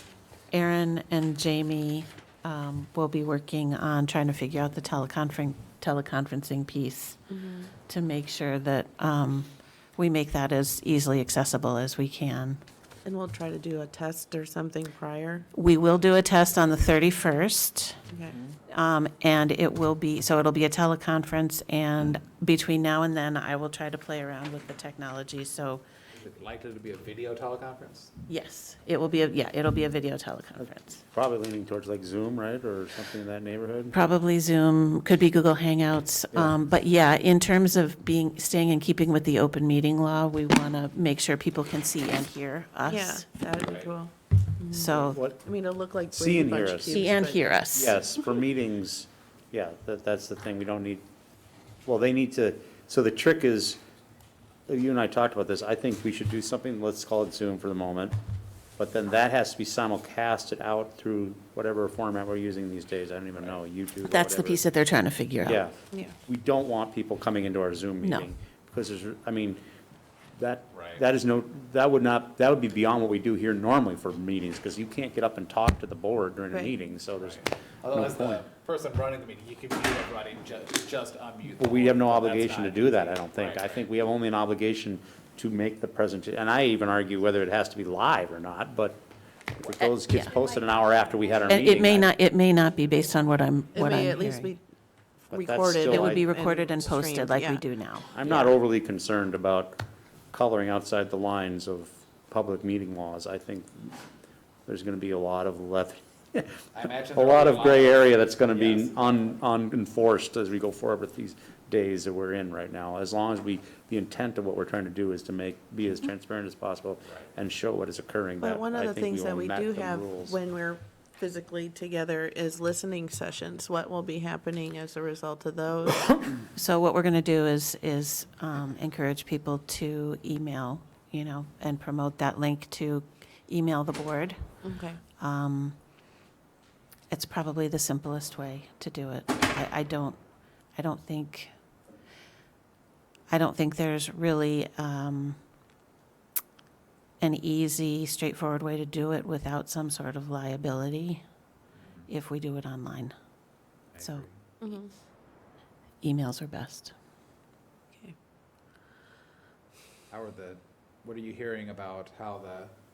Aaron and Jamie um, will be working on trying to figure out the teleconferencing, teleconferencing piece to make sure that um, we make that as easily accessible as we can. And we'll try to do a test or something prior. We will do a test on the 31st, Okay. um, and it will be, so it'll be a teleconference, and between now and then, I will try to play around with the technology, so, Is it likely to be a video teleconference? yes, it will be, a yeah, it'll be a video teleconference. Probably leaning towards like Zoom, right, or something in that neighborhood? Probably Zoom, could be Google Hangouts. Um, But yeah, in terms of being, staying in keeping with the open meeting law, we want to make sure people can see and hear Yeah, us. that'd be cool. So, What? I mean, it'll look like. See and Brady hear Bunch us. cubes, see and but- hear us. Yes, for meetings, yeah, that, that's the thing, we don't need, well, they need to, so the trick is, you and I talked about this, I think we should do something, let's call it Zoom for the moment, but then that has to be simulcasted out through whatever format we're using these days, I don't even know, YouTube or That's the whatever. piece that they're trying to figure out. Yeah. Yeah. We don't want people coming into our Zoom No. meeting. Because there's, I mean, that, Right. that is no, that would not, that would be beyond what we do here normally for meetings, because you can't get up and talk to the board during a Right. meeting, so there's, Although No as the point. person running the meeting, you can mute everybody, ju- just unmute. well, them. we have no That's obligation to not- do that, I don't think. Right, I right. think we have only an obligation to make the presentation, and I even argue whether it has to be live or not, but if it goes, gets Uh, yeah. posted an hour after we had our And meeting. it may I- not, it may not be based on what I'm, It what I'm may hearing. at least be But that's recorded. still, It would be and- recorded and posted streamed, like we yeah. do now. I'm not overly concerned about coloring outside the lines of public meeting laws. I think there's going to be a lot of left, I imagine a there will lot be of gray area that's going to Yes. be un, unenforced as we go forward with these days that we're in right now. As long as we, the intent of what we're trying to do is to make, be Mm-hmm. as transparent as possible and show what is occurring. But that one of I the think things will that we met do the have rules. when we're physically together is listening sessions. What will be happening as a result of those? So what we're going to do is, is um, encourage people to email, you know, and promote that link to email the board. Okay. Um, It's probably the simplest way to do it. I, I don't, I don't think, I don't think there's really um, an easy, straightforward way to do it without some sort of liability if we do it online. I So agree. Mm-hmm. Mhm. emails are best. Okay. How are the, what are you hearing about how the